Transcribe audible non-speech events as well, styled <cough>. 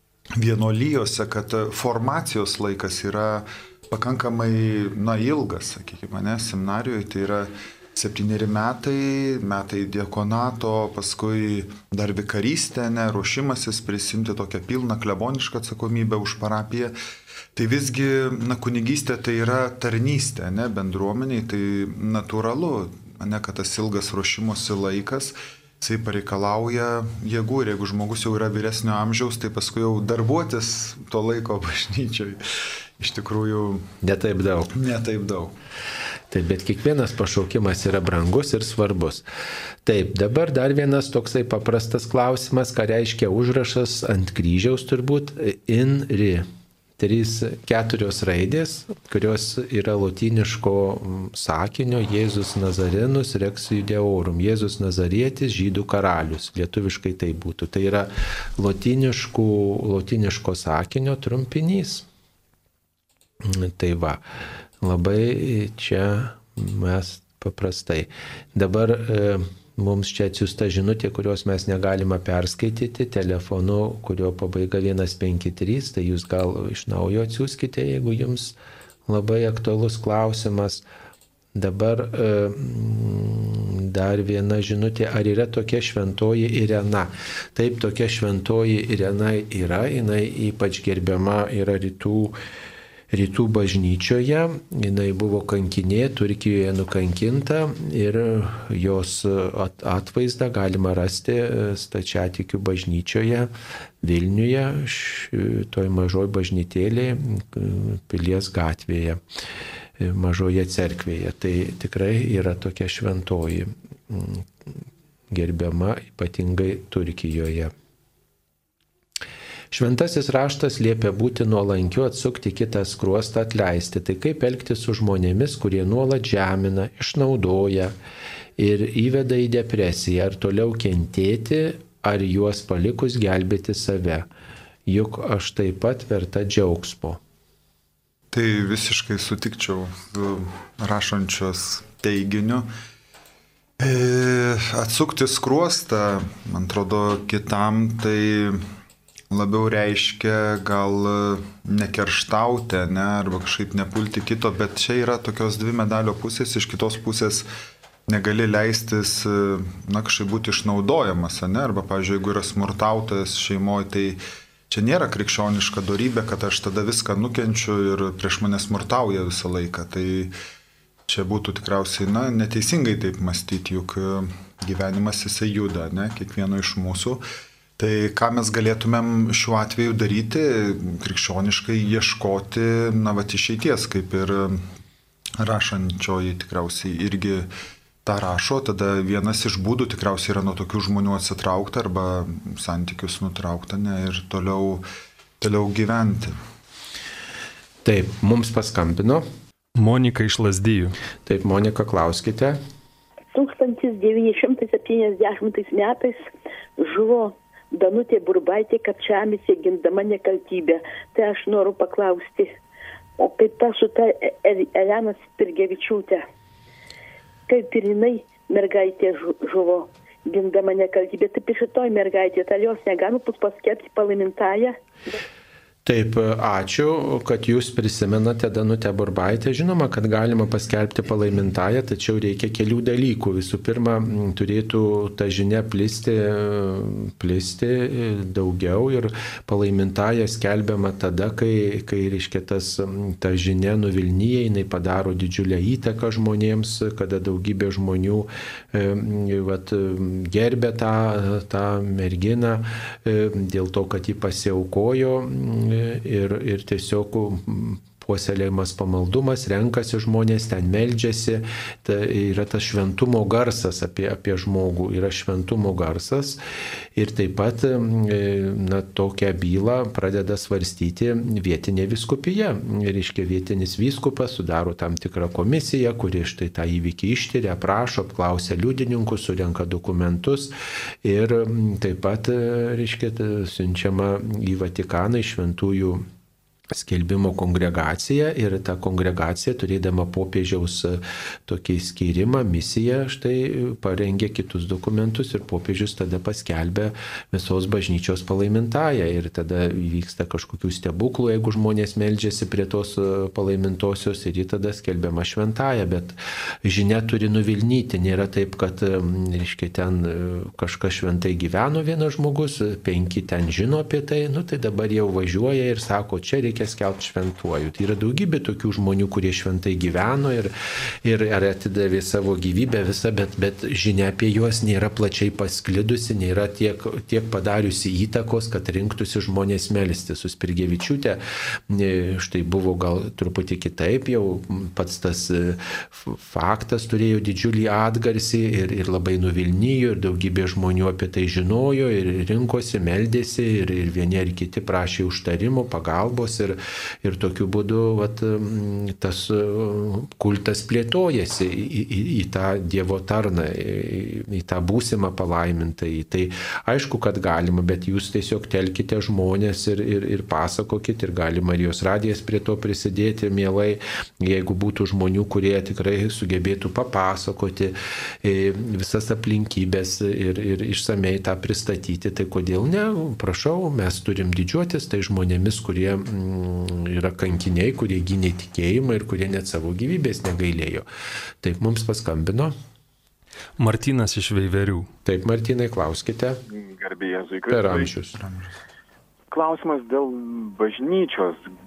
vienolyjose, kad formacijos laikas yra pakankamai, na, ilgas, sakykime, ne, seminarijoje tai yra septyneri metai, metai diekonato, paskui dar vikarystė, ne, ruošimasis prisimti tokią pilną klebonišką atsakomybę už parapiją. Tai visgi, na, kunigystė tai yra tarnystė, ne, bendruomeniai, tai natūralu, ne, kad tas ilgas ruošimosi laikas, jisai pareikalauja jėgų ir jeigu žmogus jau yra vyresnio amžiaus, tai paskui jau darbuotis to laiko <laughs> bažnyčiai iš tikrųjų netaip daug. Netaip daug. Taip, bet kiekvienas pašaukimas yra brangus ir svarbus. Taip, dabar dar vienas toksai paprastas klausimas, ką reiškia užrašas ant kryžiaus turbūt in ri. Trys keturios raidės, kurios yra lotyniško sakinio Jėzus Nazarenus Rex Judeorum. Jėzus Nazarietis, žydų karalius. Lietuviškai tai būtų. Tai yra lotyniško sakinio trumpinys. Tai va. Labai čia mes paprastai. Dabar e, mums čia atsiusta žinutė, kurios mes negalime perskaityti telefonu, kurio pabaiga 153, tai jūs gal iš naujo atsiųskite, jeigu jums labai aktualus klausimas. Dabar e, dar viena žinutė, ar yra tokia šventoji Irena. Taip, tokia šventoji Irena yra, jinai ypač gerbiama yra rytų rytų bažnyčioje. Jis buvo kankinė, Turkijoje nukankinta ir jos atvaizdą galima rasti stačiatikių bažnyčioje Vilniuje, toj mažoj bažnytėlėje, pilies gatvėje, mažoje cerkvėje. Tai tikrai yra tokia šventoji gerbiama ypatingai Turkijoje. Šventasis raštas liepia būti nuolankiu, atsukti kitą skruostą, atleisti. Tai kaip elgtis su žmonėmis, kurie nuolat žemina, išnaudoja ir įveda į depresiją, ar toliau kentėti, ar juos palikus gelbėti save. Juk aš taip pat verta džiaugsmo. Tai visiškai sutikčiau su rašančios teiginiu. E, atsukti skruostą, man atrodo, kitam tai labiau reiškia gal nekerštauti, ne, arba kažkaip nepulti kito, bet čia yra tokios dvi medalio pusės, iš kitos pusės negali leistis, na, kažkaip būti išnaudojamas, ne, arba, pavyzdžiui, jeigu yra smurtautojas šeimoje, tai čia nėra krikščioniška darybė, kad aš tada viską nukenčiu ir prieš mane smurtauja visą laiką. Tai čia būtų tikriausiai, na, neteisingai taip mąstyti, juk e, gyvenimas jisai juda, ne, kiekvieno iš mūsų. Tai ką mes galėtumėm šiuo atveju daryti, krikščioniškai ieškoti, na, va, išeities, kaip ir rašančioji tikriausiai irgi tą rašo, tada vienas iš būdų tikriausiai yra nuo tokių žmonių atsitraukti arba santykius nutraukti ne, ir toliau, toliau gyventi. Taip, mums paskambino Monika iš Lasdyjų. Taip, Monika, klauskite. 1970 metais žuvo Danutė Burbaitė Kapčiamėse gindama nekaltybę. Tai aš noriu paklausti, o kaip ta su ta Elena Spirgevičiūtė, kaip ir jinai mergaitė žuvo gindama nekaltybę, taip ir šitoj mergaitė, tai jos negalima paskelbti palaimintąją. Taip, ačiū, kad jūs prisimenate Danutę Burbaitę. Žinoma, kad galima paskelbti palaimintąją, tačiau reikia kelių dalykų. Visų pirma, turėtų ta žinia plisti, plisti daugiau ir palaimintąją skelbiama tada, kai, kai reiškia, tas, ta žinia nuvilnyje, jinai padaro didžiulę įtaką žmonėms, kada daugybė žmonių e, vat, gerbė tą, tą merginą e, dėl to, kad ji pasiaukojo ir, ir tiesiog puoselėjimas pamaldumas, renkasi žmonės, ten meldžiasi, ta, yra tas šventumo garsas apie, apie žmogų, yra šventumo garsas. Ir taip pat na, tokią bylą pradeda svarstyti vietinė viskupija. Reiškia, vietinis vyskupas sudaro tam tikrą komisiją, kuri štai tą įvykį ištyria, aprašo, apklausia liudininkus, surenka dokumentus. Ir taip pat, reiškia, siunčiama į Vatikaną iš šventųjų skelbimo kongregacija ir ta kongregacija, turėdama popiežiaus e, tokį skirimą, misiją, štai parengė kitus dokumentus ir popiežius tada paskelbė visos bažnyčios palaimintąją. Ir tada vyksta kažkokių stebuklų, jeigu žmonės meldžiasi prie tos e, palaimintosios ir ji tada skelbiama šventąją, bet žinia turi nuvilnyti, nėra taip, kad, e, reiškia, ten kažkas šventai gyveno vienas žmogus, penki ten žino apie tai, nu tai dabar jau važiuoja ir sako, čia reikia reikia skelbti šventuoju. Tai yra daugybė tokių žmonių, kurie šventai gyveno ir, ir atidavė savo gyvybę visą, bet, bet žinia apie juos nėra plačiai pasklidusi, nėra tiek, tiek padariusi įtakos, kad rinktųsi žmonės melstis. Suspirgevičiūtė štai buvo gal truputį kitaip, jau pats tas e, faktas turėjo didžiulį atgarsį ir, ir labai nuvilnyjo ir daugybė žmonių apie tai žinojo ir rinkosi, meldėsi ir, ir vieni ar kiti prašė užtarimo, pagalbos ir ir, ir tokiu būdu vat, tas e, kultas plėtojasi į, į, į tą Dievo tarną, į, į tą būsimą palaimintą. Tai aišku, kad galima, bet jūs tiesiog telkite žmonės ir, ir, ir pasakokit ir gali Marijos radijas prie to prisidėti mielai, jeigu būtų žmonių, kurie tikrai sugebėtų papasakoti e, visas aplinkybės ir, ir išsamei tą pristatyti, tai kodėl ne, prašau, mes turim didžiuotis tai žmonėmis, kurie yra kankiniai, kurie gynė tikėjimą ir kurie net savo gyvybės negailėjo. Taip mums paskambino. Martinas iš Veiverių. Taip, Martinai, klauskite. Garbėjai Jėzui Per amžius. Klausimas dėl bažnyčios